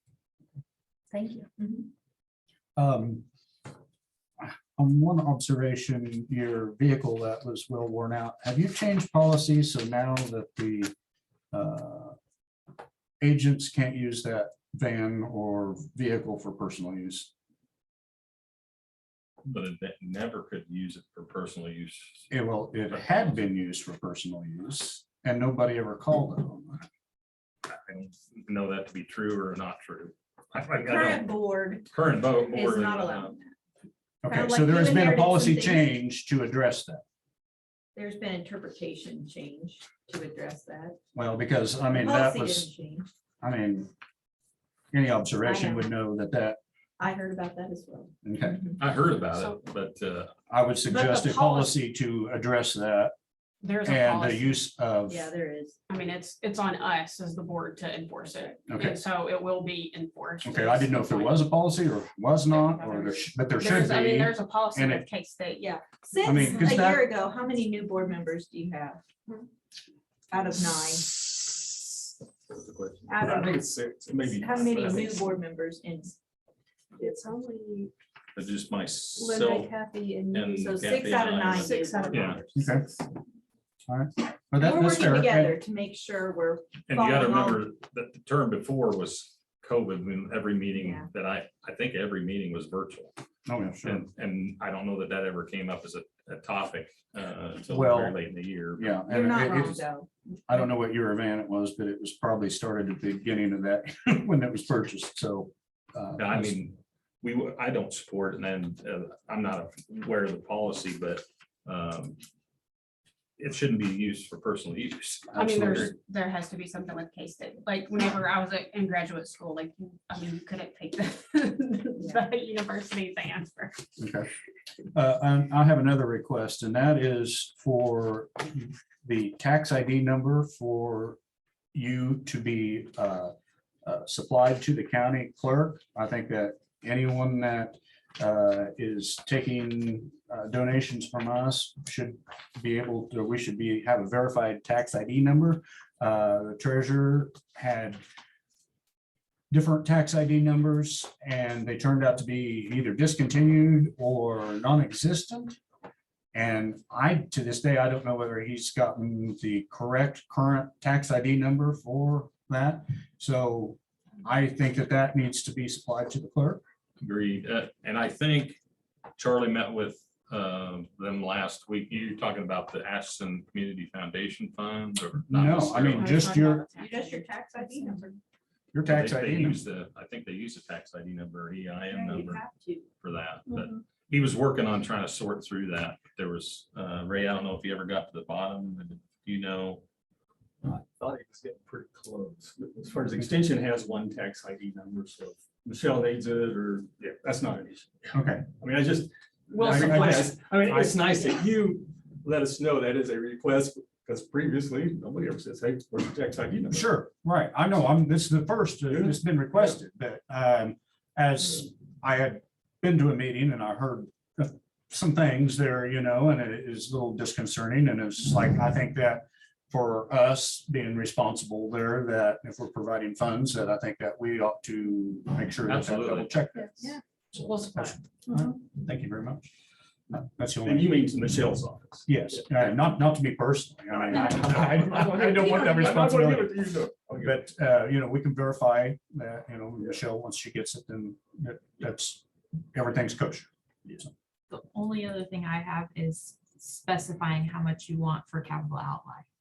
Thank you. Mm-hmm. Um. On one observation, your vehicle that was well worn out, have you changed policy so now that the uh, agents can't use that van or vehicle for personal use? But it ne- never could use it for personal use. It will, Eh, it had been used for personal use and nobody ever called it on that. I don't know that to be true or not true. I- I don't- Current board Current vote. um, is not uh, allowed. Okay, Kinda so like there you has been a inherited policy something. change to address that. There's been interpretation change to address that. Well, because I mean, that Policy was, didn't change. I mean, any observation would know that that, I heard about that as well. Mm-hmm. okay. I heard about it, but uh, I would suggest a policy- policy to address that There's a and uh, the policy. use of, Yeah, there is. I mean, it's, it's on us as the board to enforce it. Okay. And so it will be enforced. okay, I didn't know if there was a policy or was not, or there, sh- but there should There's, I mean, be. there's a policy and with it- K-State. Yeah, I mean, since 'cause a that- year ago, how many new board members do you have? Out of nine, I don't know. it's six, maybe. how many I think- new board members in? It's only But just myself, Linda, Kathy and and you. So six Kathy out of and I, nine. but- Six out of Yeah. nine. Okay. All right, but that, We're that's working fair. together And- to make sure we're And you gotta Following all- remember that the term before was COVID, when every Yeah. meeting that I, I think every meeting was virtual. Oh, yeah, sure. And, and I don't know that that ever came up as a, a topic uh, until Well, very late in the year. Yeah. You're and not it- it- wrong, though. I don't know what year of van it was, but it was probably started at the beginning of that when it was purchased, so. uh, No, I mean, we, w- I don't support it, and then uh, I'm not aware of the policy, but um, it shouldn't be used for personal use. I mean, there's, absolutely. there has to be something with K-State. Like whenever I was in graduate school, like, you- I mean, you couldn't take the, the university van for Okay. Uh, and I have another request, and that is for the tax ID number for you to be uh, uh, supplied to the county clerk. I think that anyone that uh, is taking uh, donations from us should be able to, we should be, have a verified tax ID number. Uh, The treasurer had different tax ID numbers, and they turned out to be either discontinued or non-existent. And I, to this day, I don't know whether he's gotten the correct current tax ID number for that. So I think that that needs to be supplied to the clerk. Agreed, Uh, and I think Charlie met with um, them last week. You're talking about the Ashton Community Foundation Fund or? not No, I mean, necessarily. just your, Just your tax ID number. your They- tax They ID. number. use the, I think they use the tax ID number, or EIN Yeah, You number have to. for that, but he was working on trying to sort through that. There was, uh, Ray, I don't know if you ever got to the bottom, and if you know, I thought it was getting pretty close. As far as extension has one tax ID number, so if Michelle needs it or, yeah, that's not an issue. Okay, I mean, I just, Well, I I- I request, I mean, it's nice that you let us know that is a request because previously nobody ever says, hey, where's your tax ID number? sure, right. I know, I'm, this is the first, uh, it's been requested, but um, as I had been to a meeting and I heard some things there, you know, and it is a little disconcerting and it's just like, I think that for us being responsible there, that if we're providing funds, that I think that we ought to make sure that that Absolutely. double check that. Yeah. We'll supply it. Thank you very much. That's the And only, you mean to Michelle's office. yes, uh, not, not to me personally. I mean, I, I- I don't want that I'm not gonna responsibility. give it to you, no. Okay. But, uh, you know, we can verify that, you know, Yeah. Michelle, once she gets it, then that- that's, everything's kosher. The only other thing I have is specifying how much you want for capital outlay.